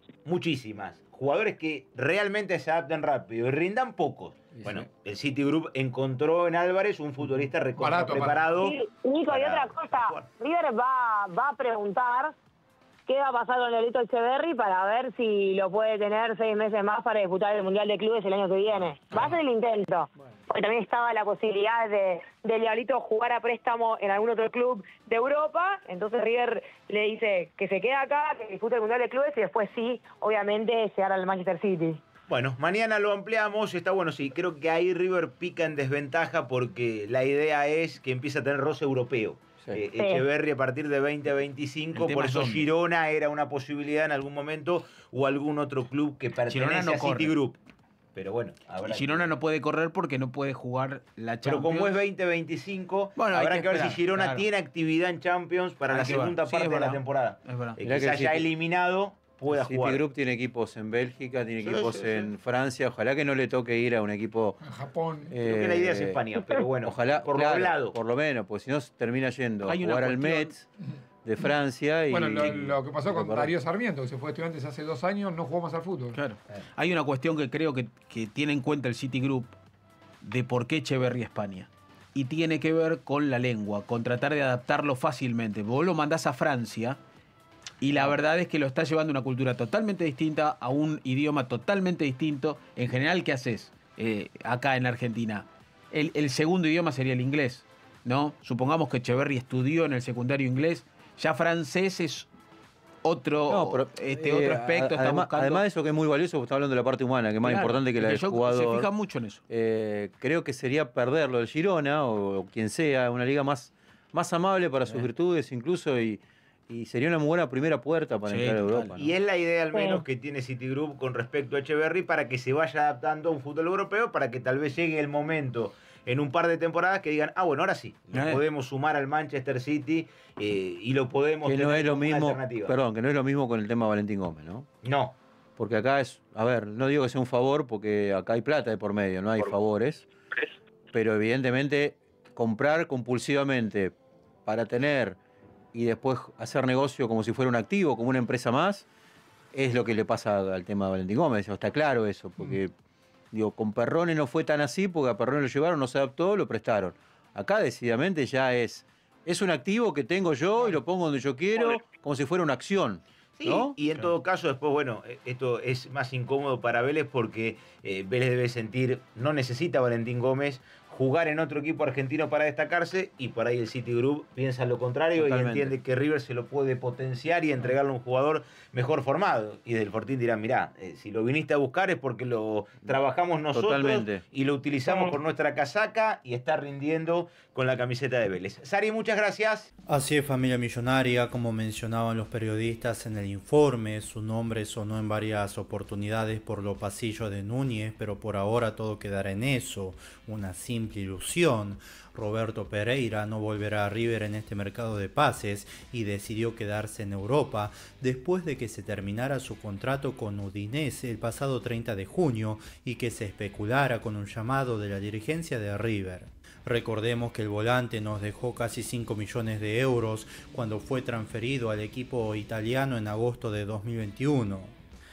Muchísimas. Jugadores que realmente se adapten rápido y rindan pocos. Sí, Bueno, sí. el Citigroup encontró en Álvarez un futbolista recontra Barato, preparado. Sí, Nico, y para otra cosa. River va, va a preguntar qué va a pasar con Leolito Echeverry para ver si lo puede tener seis meses más para disputar el Mundial de Clubes el año que viene. Va a ser el intento. Porque también estaba la posibilidad de, de Leolito jugar a préstamo en algún otro club de Europa. Entonces River le dice que se quede acá, que disfrute el Mundial de Clubes y después sí, obviamente, llegar al Manchester City. Bueno, mañana lo ampliamos. Está bueno, sí. Creo que ahí River pica en desventaja porque la idea es que empiece a tener roce europeo. Sí. Eh. Echeverri a partir de El 2025, tema por es eso. Girona era una posibilidad en algún momento o algún otro club que pertenece no a corre. Citigroup. Pero bueno, habrá Y Girona no puede correr porque no puede jugar la Pero Champions. como es 2025, Bueno, hay habrá que que, ver esperar, si Girona claro. tiene actividad en Champions para Hay la ver. segunda Sí, parte es de la temporada. Es. Eh, quizás sí. ya eliminado pueda City jugar. Group tiene equipos en Bélgica, tiene Sí, equipos sí, sí. en Francia. Ojalá que no le toque ir a un equipo. En Japón. Creo que la idea es eh, España, pero bueno, Ojalá, por claro, lo hablado. Por lo menos, porque si no termina yendo Hay a una jugar al cuestión- Mets de Francia. Y, Bueno, lo, lo que pasó con. Darío Sarmiento, que se fue estudiantes hace dos años, no jugó más al fútbol. Claro. Eh. Hay una cuestión que creo que, que tiene en cuenta el Citigroup de por qué Echeverry a España. Y tiene que ver con la lengua, con tratar de adaptarlo fácilmente. Vos lo mandás a Francia y la verdad es que lo está llevando a una cultura totalmente distinta, a un idioma totalmente distinto. En general, ¿qué haces eh, acá en Argentina? El, el segundo idioma sería el inglés, ¿no? Supongamos que Echeverry estudió en el secundario inglés. Ya francés es otro, No, pero, este, eh, otro aspecto. está además, buscando- además de eso que es muy valioso, porque está hablando de la parte humana, que es más Claro, importante que la del yo- jugador. Se fija mucho en eso. Eh, creo que sería perderlo del Girona o, quien sea, una liga más, más amable para sus virtudes incluso y, y sería una muy buena primera puerta para Sí, entrar a. Europa. ¿no? Y es la idea al Sí. menos que tiene Citigroup con respecto a Echeverry para que se vaya adaptando a un fútbol europeo, para que tal vez llegue el momento en un par de temporadas que digan, ah, bueno, ahora sí, lo Eh. podemos sumar al Manchester City eh, y lo podemos que no tener es lo mismo, alternativa. perdón, que no es lo mismo con el tema Valentín Gómez, ¿no? No, Porque acá es, a ver, no digo que sea un favor, porque acá hay plata de por medio, no hay favores. Pero evidentemente, comprar compulsivamente para tener y después hacer negocio como si fuera un activo, como una empresa más, es lo que le pasa al tema de Valentín Gómez. Está claro eso, porque digo, con Perrone no fue tan así, porque a Perrone lo llevaron, no se adaptó, lo prestaron. Acá decididamente ya es, es un activo que tengo yo y lo pongo donde yo quiero, como si fuera una acción. Sí, ¿no? y en todo caso, después, bueno, eh, esto es más incómodo para Vélez porque eh, Vélez debe sentir, no necesita a Valentín Gómez jugar en otro equipo argentino para destacarse y por ahí el Citigroup piensa lo contrario Totalmente. y entiende que River se lo puede potenciar y entregarle a un jugador mejor formado. Y del Fortín dirá, mirá, eh, si lo viniste a buscar es porque lo trabajamos nosotros Totalmente. y lo utilizamos con nuestra casaca y está rindiendo con la camiseta de Vélez. Sari, muchas gracias. Así es, familia millonaria, como mencionaban los periodistas en el informe, su nombre sonó en varias oportunidades por los pasillos de Núñez, pero por ahora todo quedará en eso, una simple ilusión. Roberto Pereira no volverá a River en este mercado de pases y decidió quedarse en Europa después de que se terminara su contrato con Udinese el pasado 30 de junio y que se especulara con un llamado de la dirigencia de River. Recordemos que el volante nos dejó casi 5 millones de euros cuando fue transferido al equipo italiano en agosto de 2021.